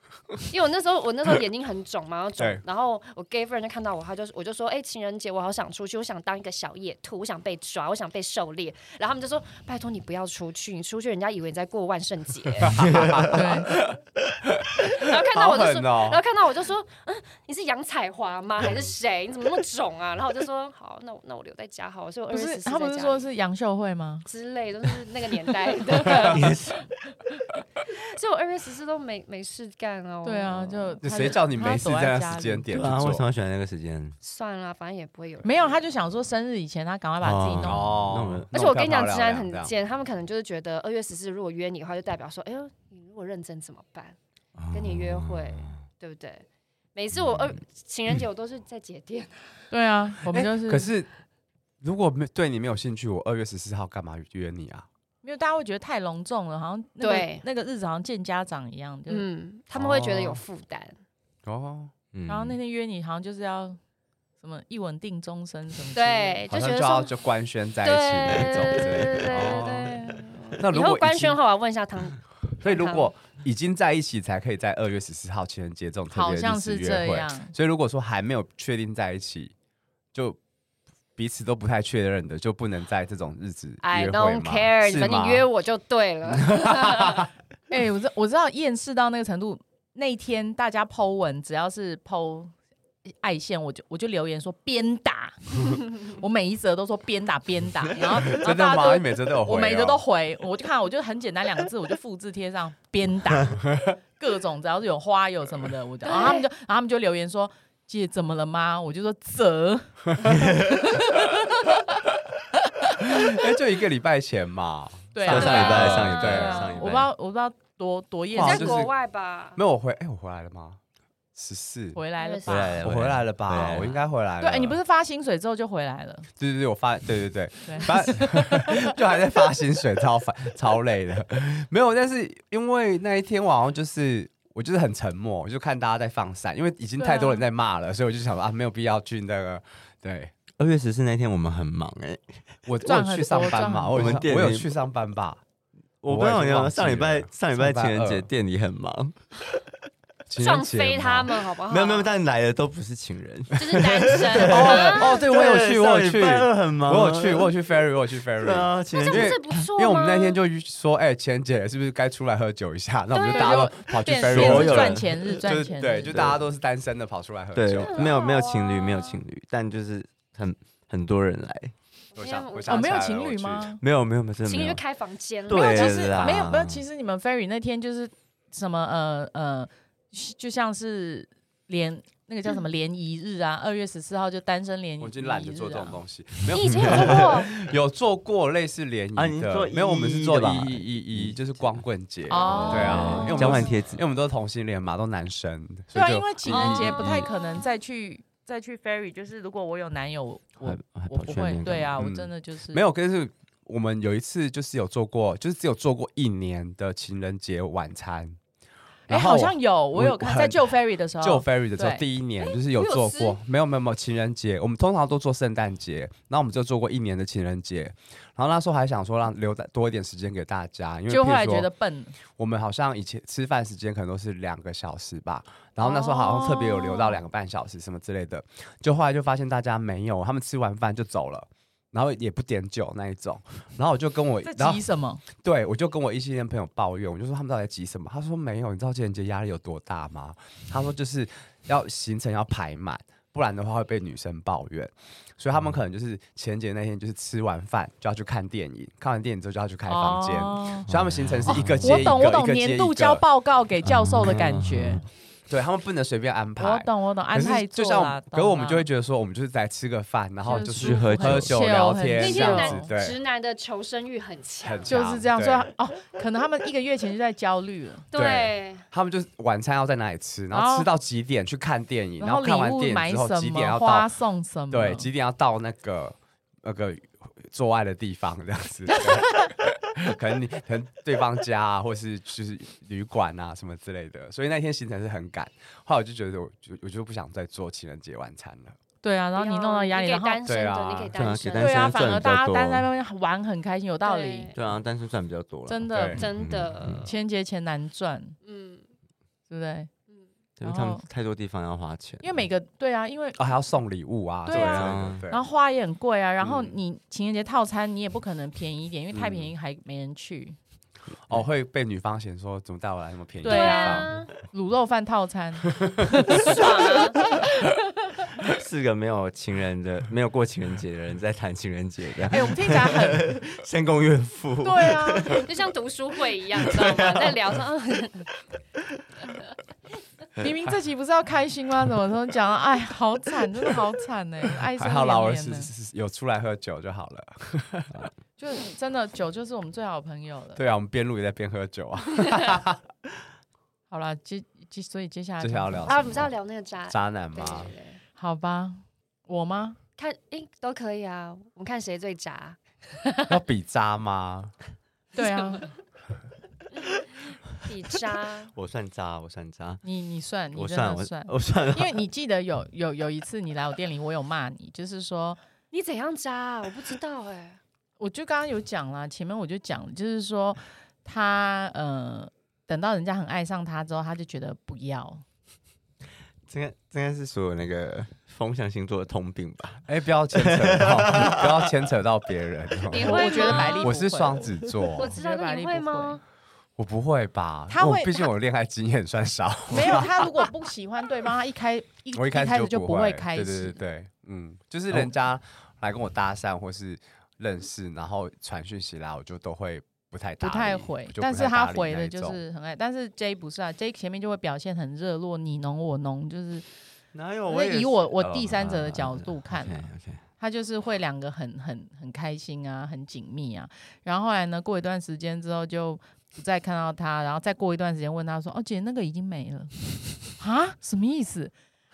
因为我那时候我那时候眼睛很肿嘛，然后对肿，然后我 gay friend 就看到我，他就我就说，哎、情人节我好想出去，我想当一个小野兔，我想被抓，我想被狩猎。然后他们就说，拜托你不要出去，你出去人家以为你在过万 圣节。对，然后看到好我就说，狠哦然！后看到我就说，嗯，你是杨彩华吗？还是谁？你怎么那么肿啊？然后我就说，好，那我那我留在家好了，所以我二不十是四他不是说是杨秀慧吗？之类，都是那个年代啊 的，所以我二月十四都没没事干哦。对啊，就他就谁叫你没事他躲在在那家时里间点去对啊，为什么做？要选那个时间？算了，反正也不会有人。没有，他就想说生日以前他赶快把自己弄好。哦那我们而且我跟你讲，那直干嘛男聊很这样贱，他们可能就是觉得二月十四如果约你的话，就代表说，哎呦，你如果认真怎么办？啊跟你约会，嗯对不对？每次我二情人节我都是在节 点，对啊，我们就哎是，可是如果没对你没有兴趣，我二月十四号干嘛约你啊？没有大家会觉得太隆重了，好像那个对那个日子好像见家长一样，就是。嗯，他们会觉得有负担。哦，嗯然后那天约你好像就是要什么一吻定终身什么之类对的。，好就像觉得就要说，就官宣在对一起那对种之类对对的。哦，对对。那以如后果官已宣经后，我要问一下唐， 所以如果已经在一起，才可以在二月十四号情人节这种特好别的像日子是约这会样，所以如果说还没有确定在一起，就彼此都不太确认的，就不能在这种日子 I 约会 don't 吗？ care，是反正吗你约我就 对了。哎、我知我知道厌世到那个程度，那一天大家 Po 文，只要是 Po 爱线，我就我就留言说鞭 打，我每一则都说鞭打鞭打，然后然后真的大吗？你家都。每周都有回、哦，我每则都回，我就看，我就很简单两个字，我就复制贴上鞭打，各种只要是有花有什么的，我就然后他们就然后他们就留言说姐怎么了吗？我就说啧，哎、就一个礼拜前嘛。对啊，上上礼拜对啊上礼拜对啊上礼拜我不知道我不知道多多厌哇在世就是国外吧？没有我回，哎、我回来了吗？十四，回来了回吧？我回来了回吧来？了我应该回来了。对，哎你不是发薪水之后就回来了？对对对，我发对对对， 对发就还在发薪水，超烦超累的。没有，但是因为那一天我好像就是我就是很沉默，啊我就看大家在放散，因为已经太多人在骂了，所以我就想说啊，没有必要去那个对。二月十四那天我们很忙哎、我我赚有很去多上班赚嘛，很我有多去我我们有店去上班吧，我不知道我你也有没是忘有记上礼拜了上礼拜上情班人节二店里很忙，情人撞节飞吗他们好不啊好？没有没有，但来的都不是情人。就是单 身。啊哦 哦， 对我有去，我有上去礼，拜二很忙啊，我有去，我有去 ferry，我有去 ferry 对。啊，情那人这不节是不错因为吗？我们那天就说，哎、钱姐是不是该出来喝酒一下？那我们就对大家都跑去变 ferry，变所是有赚人钱日，就赚是钱对，日，就大家都是单身的跑出来喝对酒。很没有哦没有好情侣，没有啊情侣，但就是很很多人来，我想，我哦哦，想没起来有了情侣？吗？没有没有没有，真的情没侣有就。开房间了。对没有，其实啦没有没有，其实你们 ferry 那天就是什么呃呃，就像是联那个叫什么联谊日啊，二月十四号就单身联谊，啊嗯我我已经懒得做这种西。东西，没你以有前有做过？ 有做过类似联谊啊你是做的，没有，我们是一一一的做吧一一一一，就是光棍节。对哦啊，因为我交们换都是贴纸因为，我们都是同性恋嘛，都男生，所对啊，以就嗯因为情人节不太可能哦再去再去 ferry，就是如果我有男友，我还我还我跑不去那会边，对啊，嗯我真的就是没有，可是我们有一次就是有做过，就是只有做过一年的情人节晚餐。哎、然后好像有，我我有看很在旧 ferry 的时候，就 ferry 的时候对第一年就是有我有做吃过，没有没有没有情人节，我们通常都做圣诞节，然后我们就做过一年的情人节，然后那时候还想说让留在多一点时间给大家，因为就后譬来如觉得说笨，我们好像以前吃饭时间可能都是两个小时吧，然后那时候好像特别有留哦到两个半小时什么之类的，就后来就发现大家没有，他们吃完饭就走了。然后也不点酒那一种，然后我就跟我，在然后急什么？对，我就跟我异性恋朋友抱怨，我就说他们到底在急什么？他说没有，你知道情人节压力有多大吗？他说就是要行程要排满，不然的话会被女生抱怨。所以嗯他们可能就是情人节那天就是吃完饭就要去看电影，看完电影之后就要去开房间。哦所以他们行程是一个接我一个，懂，我一懂，个接嗯年一度个交报告给教授的感觉，对他们不能随便安我排。懂，我懂，安嗯可是泰座就像我啦们，可是我们懂就会啦觉得说，我们就是在吃个饭，然后就就是是喝酒喝酒聊 chill，很天那这天样男子，对直男的求生欲很强很，强就是这样，对所以他哦，可能他们一个月前就在焦虑 了，对，他们就是晚餐要在哪里吃，然然后后吃到几点去看电影，然哦后后看完礼电物影买之后什几点么，要花到，送什么，对，几点要到那个那个做爱的地方这样 子。 可能你可能对方家啊，或是就是旅馆啊什么之类的，所以那天行程是很赶。后来我就觉得我就我就不想再做情人节晚餐了。对啊，然后你弄到压力，你然给后单身对的，啊你给对啊单给身单的，对啊，身反赚而比大较家多单在那边玩很开心，有道理对，对啊，单身赚比较多了，真的对真的，千节钱难赚，嗯对不对？嗯，因为他们太多地方要花钱，哦因为每个对啊，因为啊、还要送礼物啊，对什么啊之类的对然后花也很贵啊，然后嗯你情人节套餐你也不可能便宜一点，因为太便宜还没人去。哦会被女方嫌说怎么带我来那么便宜的对地对方，啊，卤肉饭套餐，爽啊！ 四个没有情人的、没有过情人节的人在谈情人节哎、的， 我们听起来 很先供怨妇。对啊，就像读书会一样，你知道吗？在聊上，嗯明明这集不是要开心吗？怎么说讲到哎，好惨，真的好惨 呢、爱生还好老怜二怜是呢，是是有出来喝酒就好了。就是真的酒就是我们最好的朋友了。对啊，我们边录也在边喝酒啊。好了，接接所以接下来接下来要聊啊，我们是要聊那个渣，渣男对吗对？对，好吧，我吗？看，诶，都可以啊，我们看谁最渣。要比渣吗？ 对 啊，比渣，我算渣，我算渣，你你算，你我真算的我算，我算因为你记得有有有一次你来我店里，我有骂你，就是说。你怎样渣、啊？我不知道哎、我就刚刚有讲啦，前面我就讲了，就是说他呃，等到人家很爱上他之后，他就觉得不要。这个这应该是所有那个风象星座的通病吧？哎、不要牵扯到， 不要牵扯到别人哦。你我会我觉得吗百丽不我会是双子我座，知道，那你会吗？我不会吧？他我会毕竟我恋爱经验算少，没有他如果不喜欢对方，他一开一啊 我一开始始就不会会开对始。对对对，嗯，就是人家来跟我搭讪或是认识，然后传讯息来，我就都会不太不搭理，太回我，就不但是太搭他理回那的一就种是很爱，但是 J 不是啊，J 前面就会表现很热络，你侬我侬，就是哪哦有那以我我第三者的角度度看、啊， ，OK，他就是会两个很很很开心啊，很紧密啊。然后后来呢，过一段时间之后就不再看到他，然后再过一段时间问他说：“哦，姐，那个已经没了啊？什么意思？